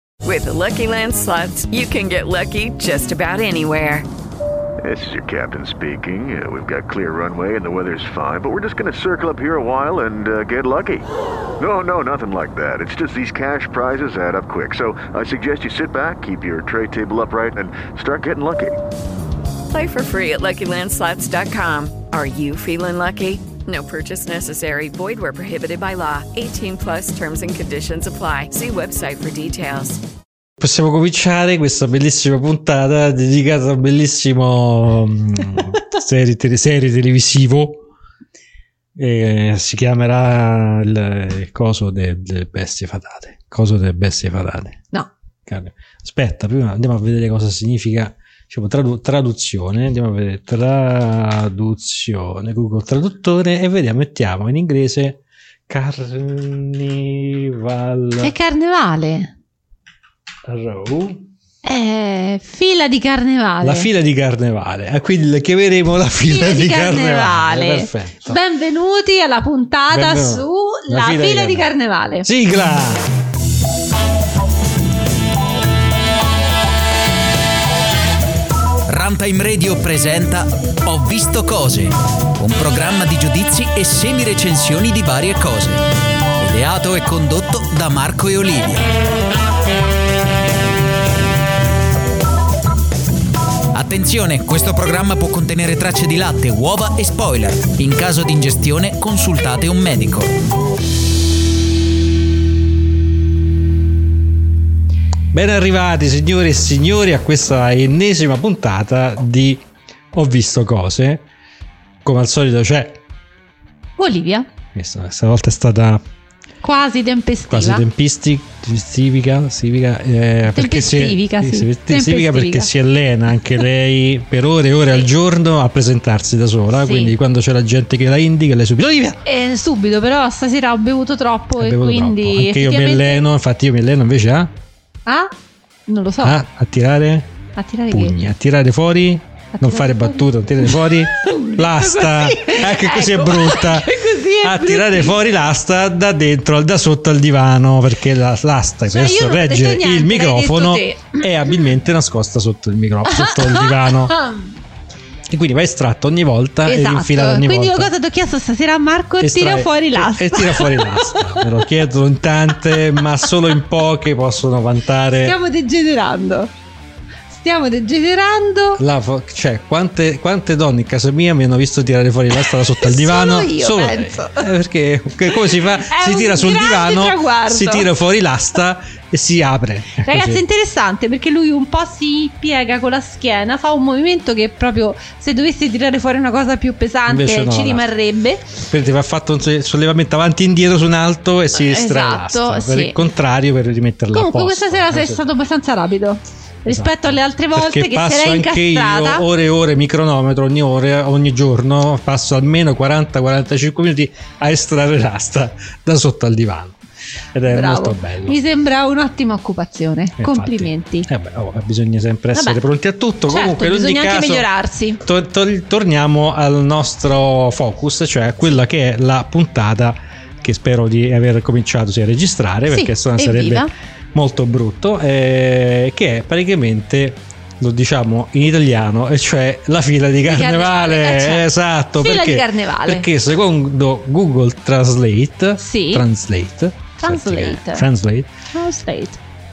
With the Lucky Land slots, you can get lucky just about anywhere. This is your captain speaking. Uh, we've got clear runway and the weather's fine, but we're just going to circle up here a while and uh, get lucky. No, no, nothing like that. It's just these cash prizes add up quick. So I suggest you sit back, keep your tray table upright, and start getting lucky. Play for free at LuckyLandSlots.com. Are you feeling lucky? No purchase necessary. Void where prohibited by law. 18 plus terms and conditions apply. See website for details. Possiamo cominciare questa bellissima puntata dedicata a un bellissimo mm, serie, tele- serie televisivo. Eh, si chiamerà il, il coso de- delle bestie fatate. Coso delle bestie fatate. No. Carne. Aspetta, prima andiamo a vedere cosa significa diciamo, tradu- traduzione. Andiamo a vedere traduzione Google Traduttore e vediamo, mettiamo in inglese È Carnival carnevale. Row. È Eh, fila di carnevale. La fila di carnevale, eh, quindi chiameremo la fila, di, carnevale. Perfetto. Benvenuti alla puntata Benvenuti. su La La, fila fila, di di carnevale. carnevale. Sigla! Runtime Radio presenta Ho visto cose, un programma di giudizi e semirecensioni di varie cose. Ideato e condotto da Marco e Olivia. Attenzione, questo programma può contenere tracce di latte, uova e spoiler. In caso di ingestione consultate un medico. Ben arrivati signore e signori a questa ennesima puntata di Ho visto cose. Come al solito c'è, Olivia, questa, questa volta è stata quasi tempestiva. quasi tempistica, tempistica, stivica, eh, perché si, Tempestiva, sì. sì, tempestiva perché Tempestiva. si allena anche lei per ore e ore al giorno a presentarsi da sola, Sì. quindi quando c'è la gente che la indica lei subito Olivia! Eh, subito, però stasera ho bevuto troppo e Abbiamo avuto quindi. troppo. Anche io mi effettivamente- alleno, infatti io mi alleno invece a, Ah? Non lo so. a- a tirare A tirare Ah, pugni, a tirare fuori, non tirare fare fuori? battute, a tirare fuori che? l'asta. Così. Ecco così è Ecco, brutta. anche così è a tirare fuori l'asta da dentro, da sotto al divano, perché la- l'asta Cioè, per io non ho detto sorreggere niente, il l'hai detto microfono te. è abilmente nascosta sotto il microfono, sotto il divano. Ah, E quindi va estratto ogni volta e esatto. rinfilato ogni Quindi io volta. cosa ti ho chiesto stasera a Marco? E tira stra- fuori e- l'asta. E, tira fuori l'asta. Me lo chiedono in tante, ma solo in poche possono vantare. Stiamo degenerando. Stiamo degenerando. la fo- cioè, quante, quante donne in casa mia mi hanno visto tirare fuori l'asta da sotto al divano? Solo io, lei. penso. Eh, Perché che- come si fa? È si un tira sul grande divano, traguardo. si tira fuori l'asta e si apre. È Ragazzi, è così. interessante perché lui un po' si piega con la schiena, fa un movimento che proprio se dovessi tirare fuori una cosa più pesante Invece no, ci no. rimarrebbe. Quindi va fatto un se- sollevamento avanti e indietro su un alto e si estrae Esatto, l'asta. Per sì. il contrario, per rimetterla Comunque, a posto. questa sera sei Così. stato abbastanza rapido rispetto alle altre Esatto. volte Perché che passo si era anche io oh, incastrata. ore e ore micronometro ogni ora, ogni giorno passo almeno 40-45 minuti a estrarre l'asta da sotto al divano ed è Bravo. molto bello Mi sembra un'ottima occupazione. Infatti. Complimenti. Eh beh, oh, bisogna sempre essere Vabbè. pronti a tutto Certo, comunque in ogni bisogna anche caso migliorarsi. to- to- torniamo al nostro focus cioè a quella che è la puntata che spero di aver cominciato sia a registrare Sì, perché sennò sarebbe evviva. molto brutto, eh, che è praticamente lo diciamo in italiano, e cioè la fila di carnevale. carnevale, eh, certo. Esatto, Fila di perché, carnevale. perché secondo Google Translate, Sì. Translate, Translate. senti che- Translate, Oh, straight.